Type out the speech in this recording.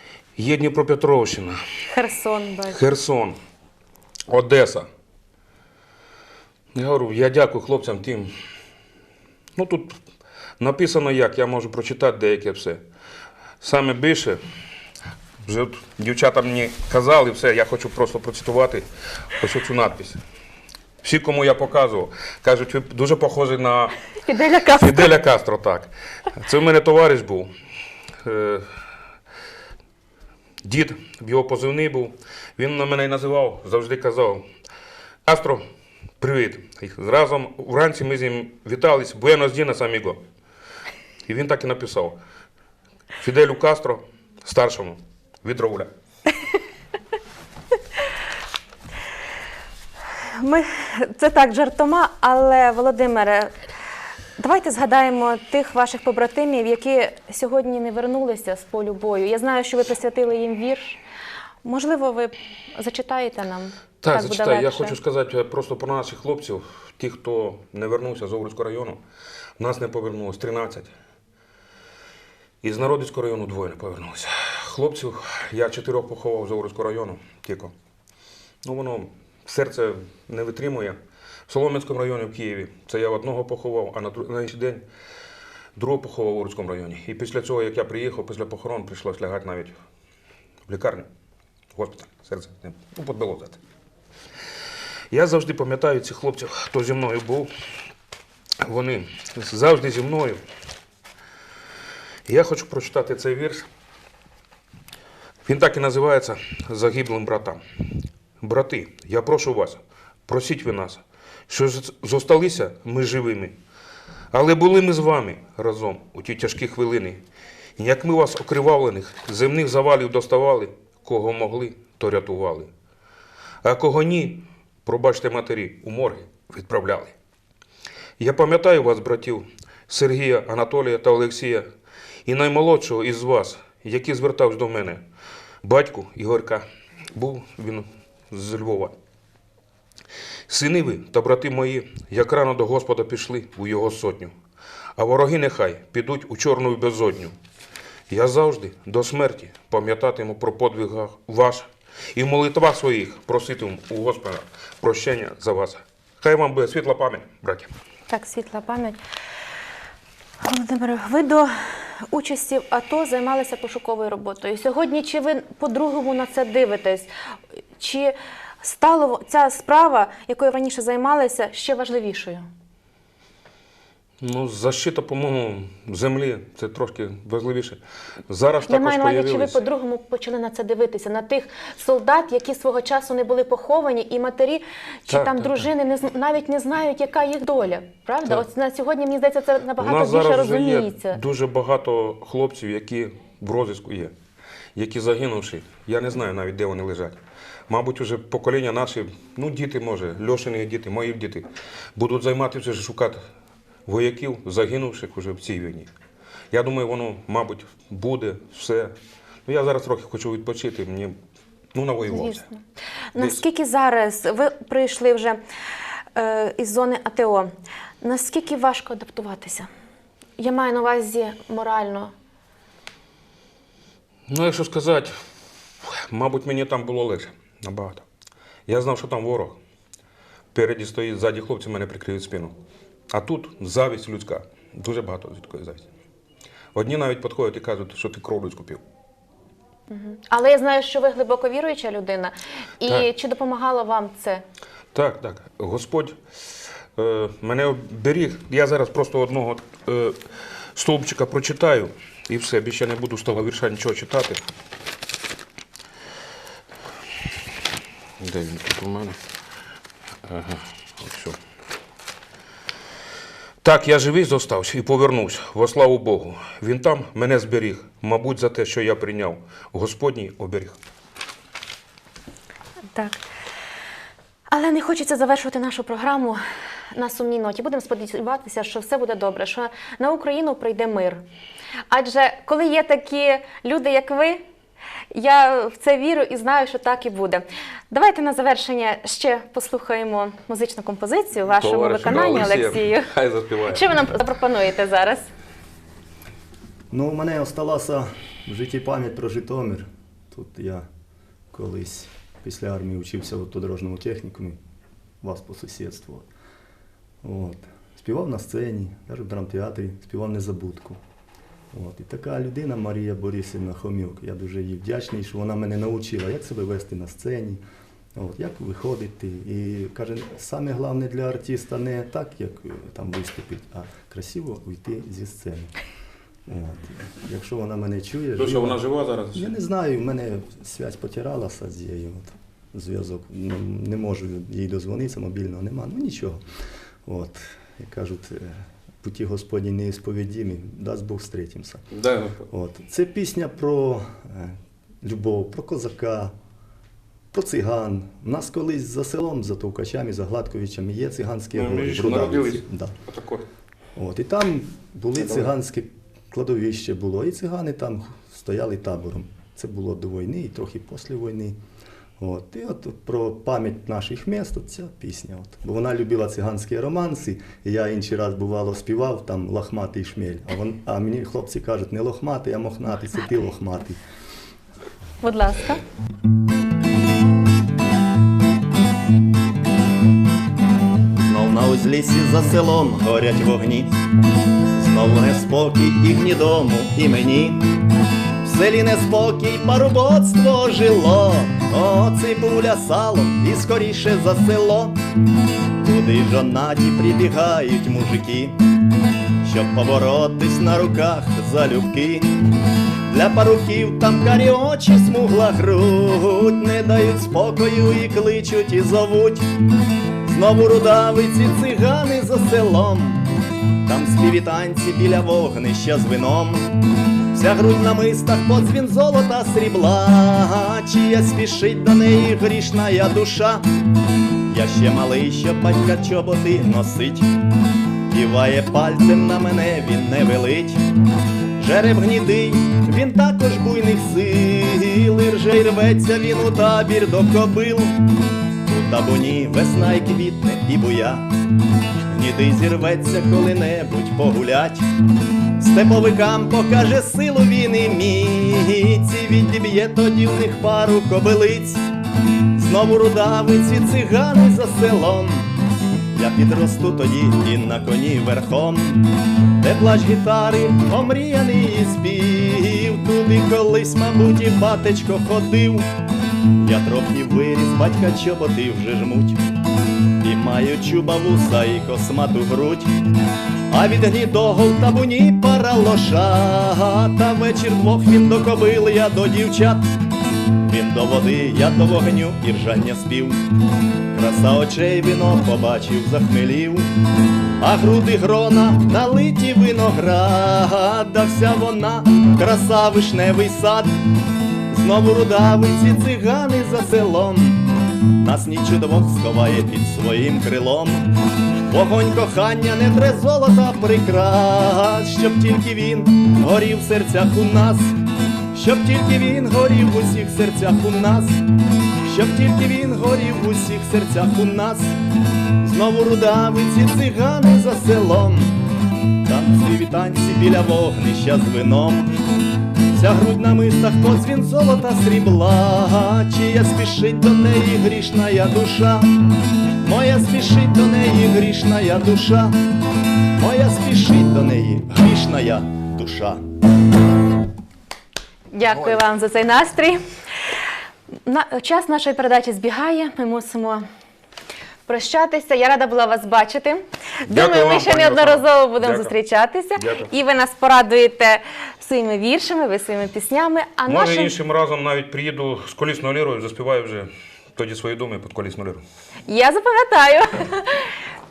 є Дніпропетровщина, Херсон, бачу. Херсон, Одеса. Я говорю, я дякую хлопцям тим. Ну тут написано як, я можу прочитати деяке все. Саме більше, вже дівчата мені казали все, я хочу просто процитувати ось цю надпись. Всі, кому я показував, кажуть, ви дуже похожі на Фіделя Кастро. Фіделя Кастро, так. Це в мене товариш був. Дід, його позивний був. Він на мене називав, завжди казав: Кастро, привіт. Разом вранці ми з ним вітались, Буенос Дінес, аміго. І він так і написав: Фіделю Кастро, старшому, від Рауля. Ми це так жартома, але Володимире, давайте згадаємо тих ваших побратимів, які сьогодні не вернулися з полю бою. Я знаю, що ви присвятили їм вірш. Можливо, ви зачитаєте нам? Так, буде зачитай. Я хочу сказати е, просто про наших хлопців, ті, хто не вернувся з Овруцького району. Нас не повернулось 13. І з Народицького району двоє не повернулося. Хлопців я чотирьох поховав з Овруцького району, тільки. Ну, воно серце не витримує. В Солом'янському районі в Києві це я одного поховав, а на дру- на інший день другого поховав в Овруцькому районі. І після цього, як я приїхав, після похорон прийшлось лягати навіть в лікарню, в госпіталь. Серце ну, подбило це. Я завжди пам'ятаю цих хлопців, хто зі мною був. Вони завжди зі мною. Я хочу прочитати цей вірш. Він так і називається Загиблим братам. Брати, я прошу вас, просіть ви нас, що зосталися ми живими. Але були ми з вами разом у ті тяжкі хвилини. І Як ми вас окривавлених, земних завалів доставали, кого могли, то рятували. А кого ні, пробачте матері, у морги відправляли. Я пам'ятаю вас, братів, Сергія, Анатолія та Олексія, і наймолодшого із вас, який звертався до мене, батьку Ігорка, був він з Львова. Сини ви та брати мої, як рано до Господа пішли у його сотню, а вороги нехай підуть у чорну безодню. Я завжди до смерті пам'ятатиму про подвиг ваш і в молитвах своїх проситиму у Господа прощення за вас. Хай вам буде світла пам'ять, браті. Так, світла пам'ять. Володимире, ви до участі в АТО займалися пошуковою роботою. Сьогодні чи ви по-другому на це дивитесь? Чи стала ця справа, якою раніше займалися, ще важливішою? Ну, защита, по-моєму, землі це трошки важливіше. Зараз Я також маю на увазі, чи ви по-другому почали на це дивитися, на тих солдат, які свого часу не були поховані, і матері чи Так, там так, дружини не зн- навіть не знають, яка їх доля. Правда? Так. От на сьогодні мені здається, це У набагато нас більше зараз вже є розуміється. дуже багато хлопців, які в розвитку є, які загинувши. Я не знаю навіть, де вони лежать. Мабуть, уже покоління наші, ну, діти, може, Льошини діти, мої діти, будуть займатися шукати вояків, загинувших уже в цій війні. Я думаю, воно, мабуть, буде все. Ну, я зараз трохи хочу відпочити, мені ну, навоювався. Звісно. Наскільки зараз ви прийшли вже е, із зони АТО, наскільки важко адаптуватися? Я маю на увазі морально. Ну, якщо сказати, мабуть, мені там було легше набагато. Я знав, що там ворог. Впереді стоїть, ззаді хлопці мене прикриють спину. А тут завість людська. Дуже багато людської завісті. Одні навіть підходять і кажуть, що ти кров людську пів. Але я знаю, що ви глибоко віруюча людина. І Так. чи допомагало вам це? Так, так. Господь е, мене оберіг. Я зараз просто одного е, стовпчика прочитаю і все, більше не буду з того вірша нічого читати. Де він тут у мене? Ага, о. Так, я живий зостався і повернусь, во славу Богу. Він там мене зберіг, мабуть, за те, що я прийняв Господній оберіг. Так. Але не хочеться завершувати нашу програму на сумній ноті. Будемо сподіватися, що все буде добре, що на Україну прийде мир. Адже коли є такі люди, як ви, я в це вірю і знаю, що так і буде. Давайте на завершення ще послухаємо музичну композицію вашому Товариш виконанні, Олексію. Хай заспіває. Що ви нам запропонуєте зараз? Ну, у мене осталася в житті пам'ять про Житомир. Тут я колись після армії вчився в автодорожному технікумі, вас по сусідству. От. Співав на сцені, навіть в драмтеатрі, співав незабудку. От. І така людина Марія Борисівна Хомюк. Я дуже їй вдячний, що вона мене навчила, як себе вести на сцені, от, як виходити. І каже, саме головне для артиста не так, як е, там виступити, а красиво уйти зі сцени. От. Якщо вона мене чує, То що, вона жива зараз? я не знаю, в мене связь потиралася з нею. От, зв'язок. Ну, не можу їй дозвонитися, мобільного нема. Ну нічого. От, як кажуть, е, путі Господні неісповідімі, дасть Бог. Дай Господь. От. Це пісня про е, любов, про козака, про циган. У нас колись за селом, за Товкачами, за Гладковичами є циганські Ну, гори. народились. Да. От, і там були Це добре. циганське кладовище було, і цигани там стояли табором. Це було до війни і трохи після війни. От, і от про пам'ять наших міст от ця пісня. От. Бо вона любила циганські романси, і я інший раз бувало співав там лохматий шмель. А, вон, а мені хлопці кажуть, не лохматий, а мохнатий, це ти лохматий. Будь ласка. Знов на узліссі за селом горять вогні, знову неспокій і гнідому і мені. В селі неспокій, парубоцтво жило, о, цибуля салом і скоріше за село. Туди жонаті прибігають мужики, щоб поборотись на руках залюбки. Для паруків там карі очі смугла грудь, не дають спокою і кличуть, і зовуть. Знову рудавиці цигани за селом, танці біля вогнища з вином, вся грудь на мистах подзвін золота срібла, чия спішить до неї грішна я душа. Я ще малий, щоб батька чоботи носить, киває пальцем на мене, він не велить. Жереб гнідий, він також буйних сил, і рже й рветься він у табір до кобил. У табуні весна й квітне і буя, гнідий зірветься коли-небудь погулять. Степовикам покаже силу він і міць, і відіб'є тоді в них пару кобилиць. Знову рудавиці цигани за селом. Я підросту тоді і на коні верхом, де плач гітари, омріяний і спів, туди колись, мабуть, і батечко ходив. Я трохи виріс, батька чоботи вже жмуть, маю чуба і космату грудь. А від гнідого в табуні пара лоша, та вечір двох він до кобил, я до дівчат. Він до води, я до вогню і ржання спів. Краса очей вино побачив, захмелів, а груди грона налиті виноград, да вся вона краса вишневий сад. Знову рудавиці цигани за селом, нас ніч удвох сховає під своїм крилом. Вогонь кохання не тре золота прикрас, щоб тільки він горів в серцях у нас, щоб тільки він горів в усіх серцях у нас, щоб тільки він горів в усіх серцях у нас, знову рудавиці цигани за селом, танці біля вогнища з вином. Ця грудь на мистах, то дзвін золота срібла, чия спішить до неї грішная душа, моя спішить до неї грішная душа, моя спішить до неї грішная душа. Дякую вам за цей настрій. На, час нашої передачі збігає. Ми мусимо прощатися. Я рада була вас бачити. Дякую Думаю, ми ще пані неодноразово Оксано. будемо Дякую. зустрічатися. Дякую. І ви нас порадуєте своїми віршами, ви своїми піснями. А Може, нашим... іншим разом навіть приїду з колісною лірою, заспіваю вже тоді свої думи під колісну ліру. Я запам'ятаю.